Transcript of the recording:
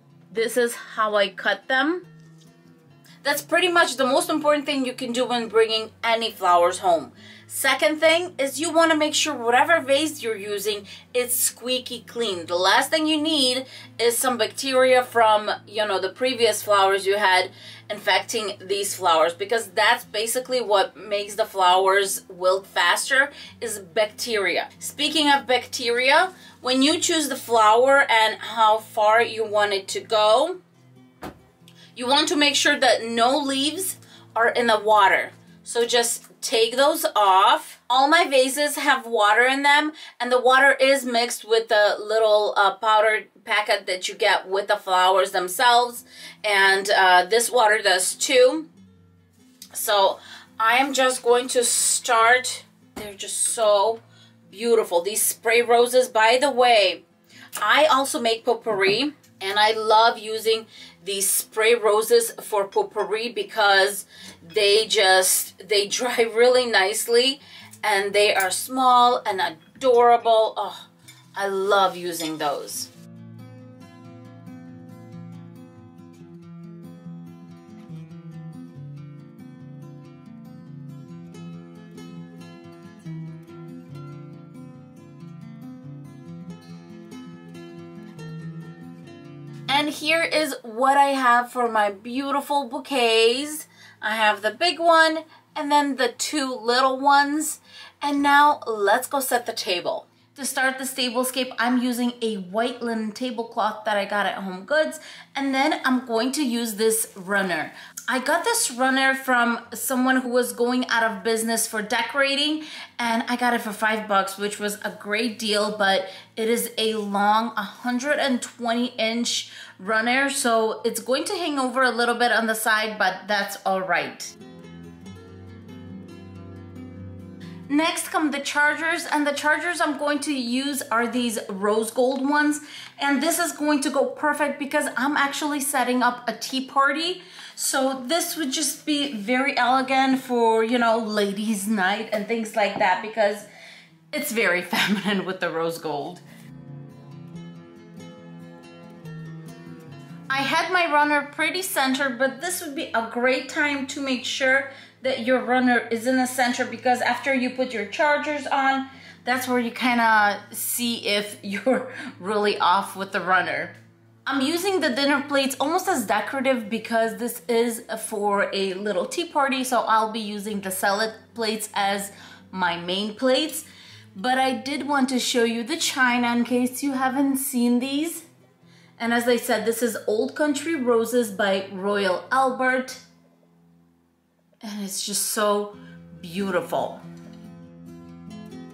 this is how I cut them that's pretty much the most important thing you can do when bringing any flowers home Second thing is you want to make sure whatever vase you're using is squeaky clean. The last thing you need is some bacteria from, you know, the previous flowers you had infecting these flowers because that's basically what makes the flowers wilt faster is bacteria. Speaking of bacteria, when you choose the flower and how far you want it to go, you want to make sure that no leaves are in the water. So just take those off. All my vases have water in them and the water is mixed with the little uh, packet that you get with the flowers themselves and uh, this water does too. So I am just going to start. They're just so beautiful. These spray roses, by the way, I also make potpourri and I love using these spray roses for potpourri because they just they dry really nicely and they are small and adorable. Oh I love using those here is what I have for my beautiful bouquets. I have the big one and then the two little ones. And now let's go set the table. To start this tablescape, I'm using a white linen tablecloth that I got at Home Goods, and then I'm going to use this runner. I got this runner from someone who was going out of business for decorating and I got it for five bucks, which was a great deal, but it is a long 120 inch runner. So it's going to hang over a little bit on the side, but that's all right. Next come the chargers and the chargers I'm going to use are these rose gold ones and this is going to go perfect because I'm actually setting up a tea party so this would just be very elegant for you know ladies night and things like that because it's very feminine with the rose gold. I had my runner pretty centered, but this would be a great time to make sure that your runner is in the center because after you put your chargers on, that's where you kind of see if you're really off with the runner. I'm using the dinner plates almost as decorative because this is for a little tea party, so I'll be using the salad plates as my main plates. But I did want to show you the china in case you haven't seen these. And as I said, this is Old Country Roses by Royal Albert. And it's just so beautiful.